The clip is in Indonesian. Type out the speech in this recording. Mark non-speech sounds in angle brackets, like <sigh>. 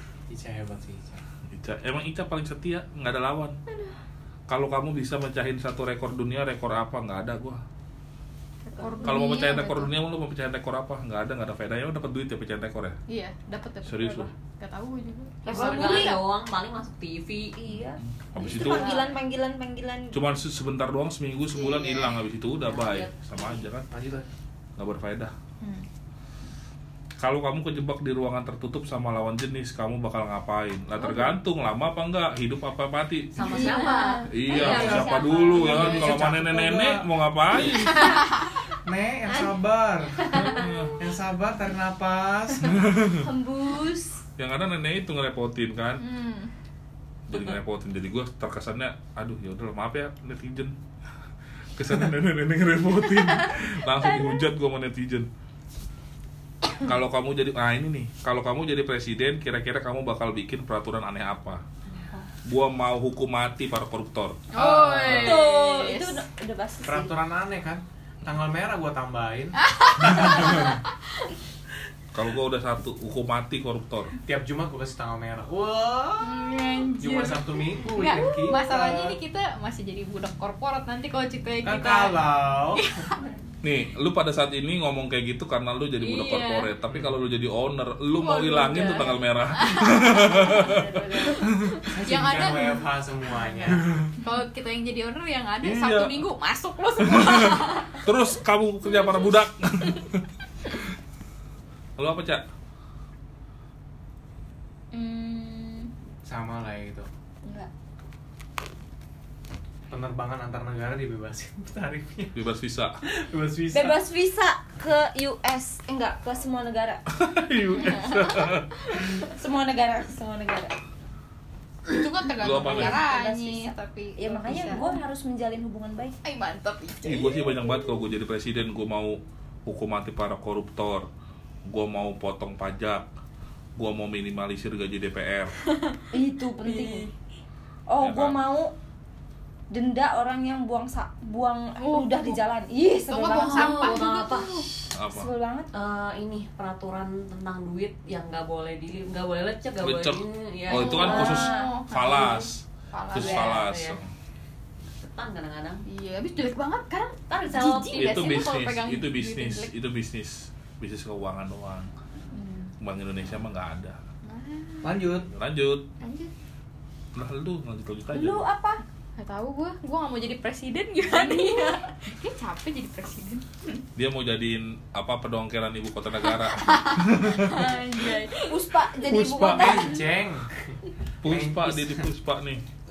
Ica hebat sih Ica Ica, emang Ica paling setia, nggak ada lawan. Kalau kamu bisa mecahin satu rekor dunia, rekor apa? Nggak ada gua. Kalau mau pecahin rekor dunia, lu mau pecahin rekor apa? Nggak ada, nggak ada faedahnya. Lu dapat duit ya pecahin rekor ya? iya dapat dapat Serius lu? gak tahu juga Rekor muri. doang paling masuk TV. iya Habis itu itu panggilan panggilan panggilan cuman se- sebentar doang, seminggu, sebulan Iya. hilang. Habis itu udah bye. Lanjut. Sama aja kan? Nggak berfaedah. Hmm. Kalau kamu kejebak di ruangan tertutup sama lawan jenis, kamu bakal ngapain? Lah tergantung lama apa enggak, hidup apa mati. Sama Iya. siapa? Iya, Iya, siapa siapa. dulu ya kan? Iya, Kalau sama siapa nenek-nenek mau ngapain? <laughs> Nek yang sabar <laughs> yang sabar tarik napas <laughs> hembus yang ada nenek itu ngerepotin kan Hmm. jadi ngerepotin jadi gue terkesannya aduh ya udah maaf ya netizen kesannya nenek-nenek ngerepotin langsung dihujat gue sama netizen kalau kamu jadi nah ini nih kalau kamu jadi presiden kira-kira kamu bakal bikin peraturan aneh apa gua mau hukum mati para koruptor Oh, tuh itu udah, udah pasti sih peraturan aneh kan tanggal merah gua tambahin <laughs> Kalau gua udah satu, hukum mati koruptor. Tiap Jumat gue kasih tanggal merah. Wah. Anjir. Jumat Sabtu Minggu kita. masalahnya ini kita masih jadi budak korporat nanti kalau ceritanya kan kita kalau <laughs> Nih, lu pada saat ini ngomong kayak gitu karena lu jadi budak Iya. corporate. Tapi kalau lu jadi owner, lu mau hilangin tuh tanggal merah. <laughs> Yang ada WFH semuanya. kalau kita yang jadi owner yang ada Iya. Sabtu Minggu masuk lo semua. <laughs> Terus kamu kerja para budak. <laughs> lu apa, Cak? hmm, Sama lah ya gitu. Penerbangan antar negara dibebasin <laughs> tarifnya. Bebas visa. Bebas visa. Bebas visa ke US. Eh, enggak, ke semua negara. <laughs> <laughs> semua negara, semua negara. itu kan tergantung visa. tapi Ya makanya bisa. gue harus menjalin hubungan baik. Ay, mantap Ica. gue sih banyak banget kalau gue jadi presiden gue mau hukum mati para koruptor gue mau potong pajak gue mau minimalisir gaji DPR Itu penting. Oh, Ya gue kan? mau denda orang yang buang sa buang Oh, ludah di jalan. Ih, sebel banget. sampah juga apa? tuh. apa Sebel banget. Eh, ini peraturan tentang duit yang nggak boleh di nggak boleh lecek nggak boleh ini ya oh itu kan Ah. khusus Oh, falas Falas, khusus ya, falas ya. ketan kadang-kadang Iya, habis jelek banget Jijik. ngopi. Iya itu bisnis itu duit bisnis itu bisnis bisnis keuangan doang Bank Indonesia mah nggak ada Lanjut. lanjut anjir lah lu lanjut lanjut aja Lu apa? Gak tau gue, gue gak mau jadi presiden gimana ya? Kayak capek jadi presiden. Dia mau jadiin apa pedongkeran ibu kota negara. <laughs> Anjay. Puspa jadi ibu Puspa. kota. Ceng. Puspa Pengkis. di Puspa nih.